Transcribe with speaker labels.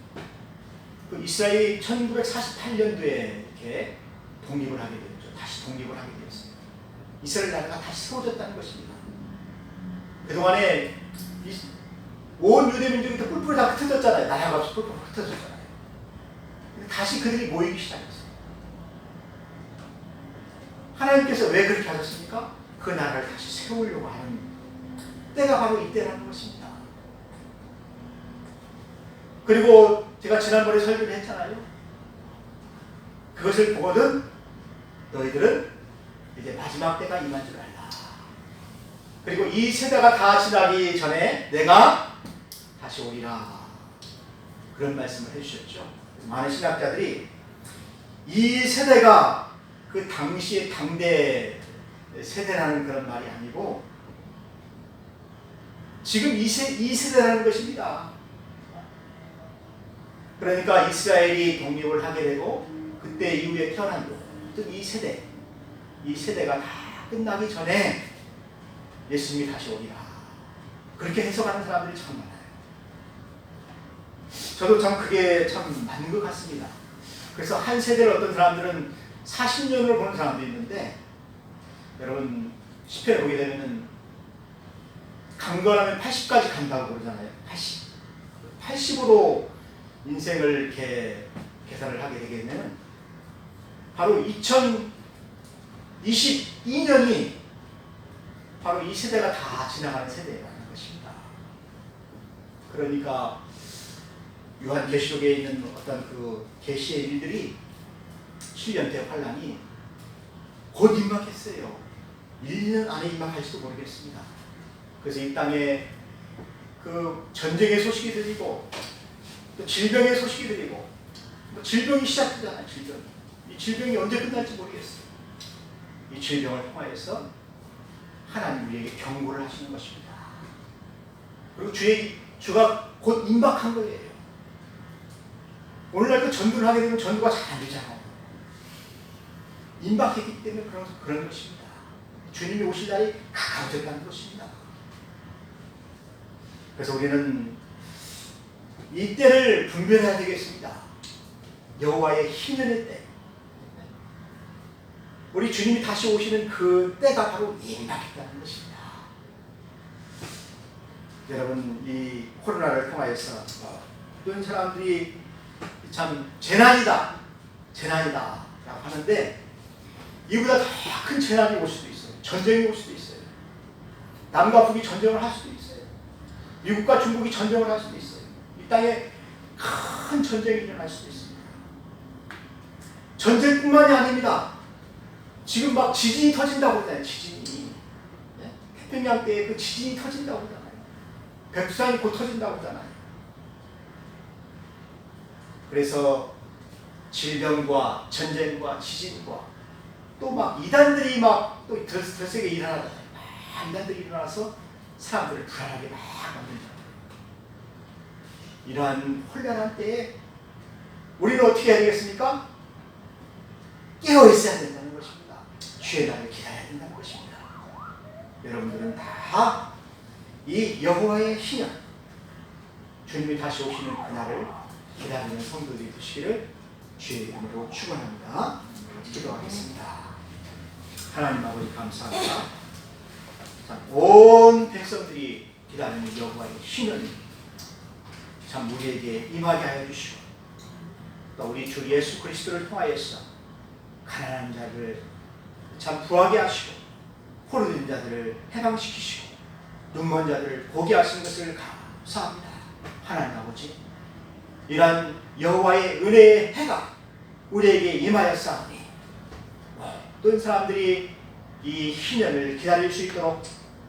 Speaker 1: 그 이스라엘이 1948년도에 이렇게 독립을 하게 되었죠. 다시 독립을 하게 되었어요. 이스라엘 나라가 다시 세워졌다는 것입니다. 그동안에 이, 온 유대 민족이 다 뿔뿔이 다 흩어졌잖아요. 나라가 없이 뿔뿔 흩어졌잖아요. 다시 그들이 모이기 시작했어요. 하나님께서 왜 그렇게 하셨습니까? 그 나라를 다시 세우려고 하는 때가 바로 이때라는 것입니다. 그리고 제가 지난번에 설교를 했잖아요. 그것을 보거든 너희들은 이제 마지막 때가 임한 줄 알라. 그리고 이 세대가 다 지나기 전에 내가 다시 오리라. 그런 말씀을 해주셨죠. 많은 신학자들이 이 세대가 그 당시의 당대 세대라는 그런 말이 아니고 지금 이, 세, 이 세대라는 것입니다. 그러니까 이스라엘이 독립을 하게 되고 그때 이후에 태어난 모든 이 세대, 이 세대가 다 끝나기 전에 예수님이 다시 오리라. 그렇게 해석하는 사람들이 참 많아요. 저도 참 그게 참 맞는 것 같습니다. 그래서 한 세대를 어떤 사람들은 40년으로 보는 사람도 있는데 여러분 10회 보게 되면은 강건하면 80까지 간다고 그러잖아요. 80. 80으로 인생을 이렇게 계산을 하게 되겠면 바로 2022년이 바로 이 세대가 다 지나가는 세대라는 것입니다. 그러니까 요한계시록에 있는 어떤 그 계시의 일들이 7년 대 환란이 곧 임박했어요. 1년 안에 임박할지도 모르겠습니다. 그래서 이 땅에 그 전쟁의 소식이 들리고 또 질병의 소식이 들리고 또 질병이 시작되잖아요. 질병이. 이 질병이 언제 끝날지 모르겠어요. 이 질병을 통하여서 하나님 우리에게 경고를 하시는 것입니다. 그리고 주의 주가 곧 임박한 거예요. 오늘날 그 전도를 하게 되면 전도가 잘 안 되잖아요. 임박했기 때문에 그런, 그런 것입니다. 주님이 오실 날이 가까워졌다는 것입니다. 그래서 우리는 이 때를 분별해야 되겠습니다. 여호와의 희년의 때. 우리 주님이 다시 오시는 그 때가 바로 임박했다는 것입니다. 여러분 이 코로나를 통하여서 어떤 사람들이 참 재난이다, 재난이다 라고 하는데 이보다 더 큰 재난이 올 수도 있어요. 전쟁이 올 수도 있어요. 남과 북이 전쟁을 할 수도 있어요. 미국과 중국이 전쟁을 할 수도 있어요. 이 땅에 큰 전쟁이 일어날 수도 있습니다. 전쟁뿐만이 아닙니다. 지금 막 지진이 터진다고 그러잖아요. 지진이. 네? 태평양 때에 그 지진이 터진다고 그러잖아요. 백두산이 곧 터진다고 그러잖아요. 그래서 질병과 전쟁과 지진과 또 막 이단들이 막또 들세게 일어나잖아요. 막 이단들이 일어나서 사람들을 불안하게 막 만든다. 이러한 혼란한 때에 우리는 어떻게 해야 되겠습니까? 깨어 있어야 된다는 것입니다. 주의 날을 기다려야 된다는 것입니다. 여러분들은 다 이 여호와의 희년, 주님이 다시 오시는 그날을 기다리는 성도들이 되시기를 주의 이름으로 축원합니다. 하나님 아버지 감사합니다. 참, 온 백성들이 기다리는 여호와의 희년이 참 우리에게 임하게 하여 주시고 또 우리 주 예수 그리스도를 통하여서 가난한 자를 참 부하게 하시고 포로된 자들을 해방시키시고 눈먼 자들을 보게 하신 것을 감사합니다. 하나님 아버지 이러한 여호와의 은혜의 해가 우리에게 임하였사오니 어떤 사람들이 이 희년을 기다릴 수 있도록